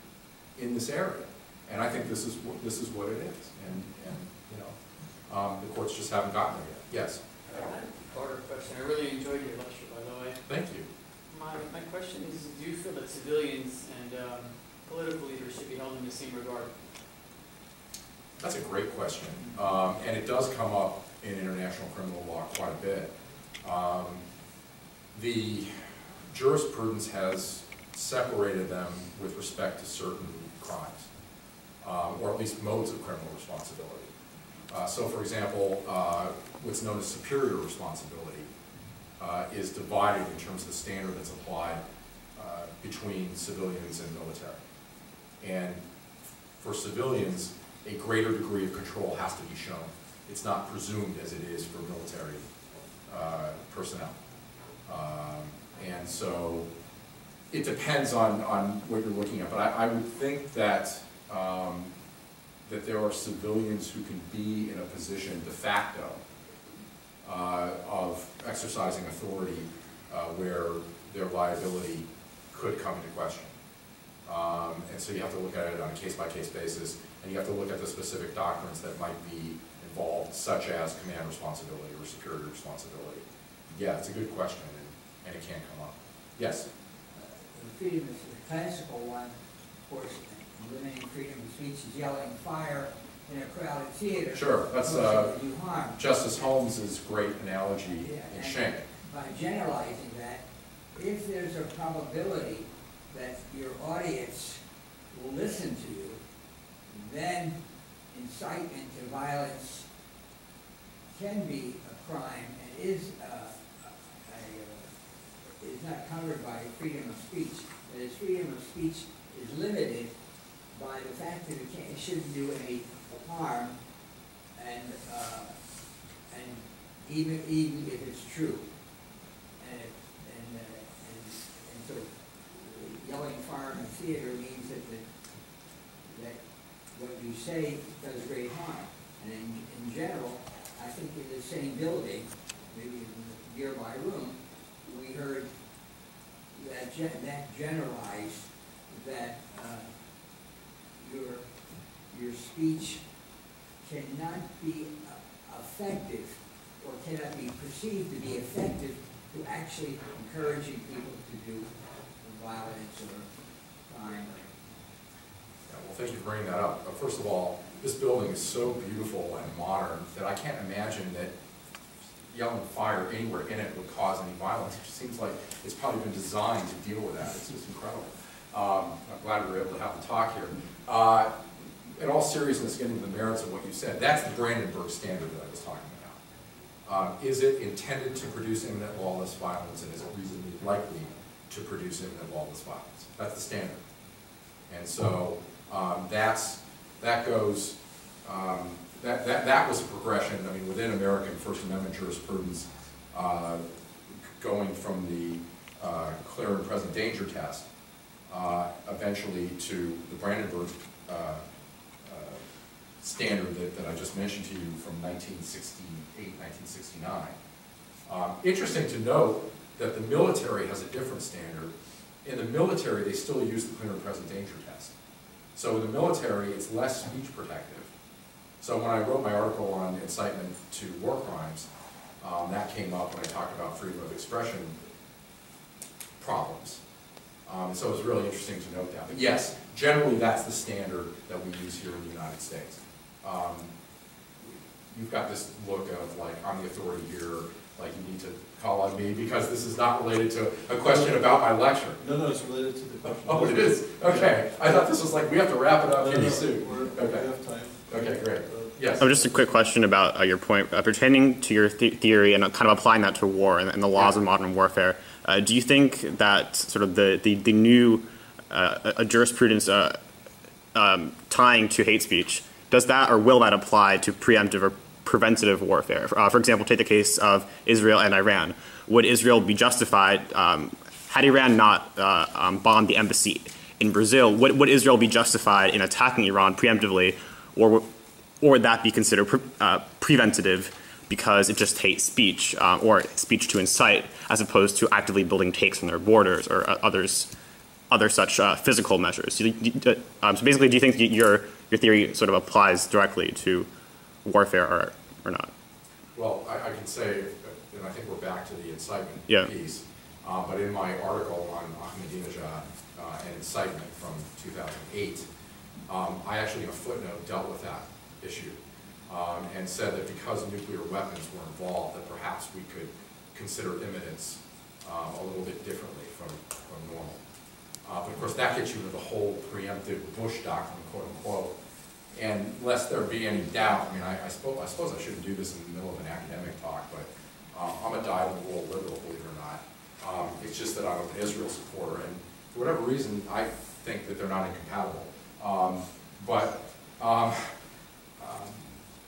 in this area. And I think this is, what this is what it is. And, and you know, um, the courts just haven't gotten there yet. Yes, Broader question, I really enjoyed your lecture, by the way. thank you. My, my question is, do you feel that civilians and um, political leaders should be held in the same regard? That's a great question, um, and it does come up in international criminal law quite a bit. Um, the jurisprudence has separated them with respect to certain crimes, um, or at least modes of criminal responsibility. Uh, so, for example, uh, what's known as superior responsibility uh, is divided in terms of the standard that's applied uh, between civilians and military. And for civilians, a greater degree of control has to be shown. It's not presumed as it is for military uh, personnel. Um, And so it depends on, on what you're looking at, but I, I would think that, um, that there are civilians who can be in a position de facto uh, of exercising authority uh, where their liability could come into question. Um, And so you have to look at it on a case-by-case basis, and you have to look at the specific doctrines that might be involved, such as command responsibility or superior responsibility. Yeah, it's a good question, and, and it can come up. Yes? The freedom is the classical one, of course, limiting freedom of speech is yelling fire, in a crowded theater. Sure, that's, uh, harm. Justice Holmes's great analogy Yeah, in Schenck. By generalizing that, if there's a probability that your audience will listen to you, then incitement to violence can be a crime and is, uh, a, uh, is not covered by freedom of speech. That is, freedom of speech is limited by the fact that it can't, it shouldn't do any harm and, uh, and even, even if it's true. And, and, uh, and, and so yelling fire in the theater means that the, that what you say does great harm. And in, in general, I think in the same building, maybe in the nearby room, we heard that gen, that generalized that, uh, your, your speech cannot be effective or cannot be perceived to be effective to actually encouraging people to do Yeah, well, thank you for bringing that up. Uh, First of all, this building is so beautiful and modern that I can't imagine that yelling fire anywhere in it would cause any violence. It just seems like it's probably been designed to deal with that. It's just incredible. Um, I'm glad we were able to have the talk here. Uh, in all seriousness, getting to the merits of what you said, that's the Brandenburg standard that I was talking about. Um, is it intended to produce imminent lawless violence, and is it reasonably likely to produce imminent lawless violence? That's the standard. And so, um, that's, that goes, um, that, that, that was a progression, I mean, within American First Amendment jurisprudence, uh, going from the, uh, clear and present danger test, uh, eventually to the Brandenburg, uh, uh, standard that, that I just mentioned to you from 1968, 1969. Um, Interesting to note that the military has a different standard. In the military, they still use the clear and present danger test. So in the military, it's less speech protective. So when I wrote my article on incitement to war crimes, um, that came up when I talked about freedom of expression problems. Um, so it was really interesting to note that. But yes, generally that's the standard that we use here in the United States. Um, you've got this look of like, I'm the authority here, like you need to call on me because this is not related to a question about my lecture. No, no, it's related to the question. Oh, it is? Okay. I thought this was like, we have to wrap it No, up no, pretty no, soon. we're- We Okay. have time. Okay, great. Uh, Yes. Oh, just a quick question about uh, your point uh, pertaining to your th- theory and uh, kind of applying that to war and, and the laws of modern warfare. Uh, do you think that sort of the the, the new uh, a jurisprudence uh, um, tying to hate speech does that or will that apply to preemptive or preventative warfare? Uh, for example, take the case of Israel and Iran. Would Israel be justified um, had Iran not uh, um, bombed the embassy in Brazil? Would, would Israel be justified in attacking Iran preemptively, or or would that be considered pre- uh, preventative because it just hates speech uh, or speech to incite, as opposed to actively building takes from their borders or uh, others, other such uh, physical measures? You- do um, so basically, do you think your your theory sort of applies directly to warfare or or not? Well, I, I can say, and I think we're back to the incitement Yeah. piece, uh, but in my article on Ahmadinejad uh, and incitement from 2008, um, I actually in a footnote dealt with that issue um, and said that because nuclear weapons were involved, that perhaps we could consider imminence um, a little bit differently from, from normal. Uh, but of course, that gets you to the whole preemptive Bush doctrine, quote unquote. And lest there be any doubt, I mean, I, I suppose, I suppose I shouldn't do this in the middle of an academic talk, but uh, I'm a dyed-in-the-wool liberal, believe it or not. Um, it's just that I'm an Israel supporter, and for whatever reason, I think that they're not incompatible. Um, but um, um,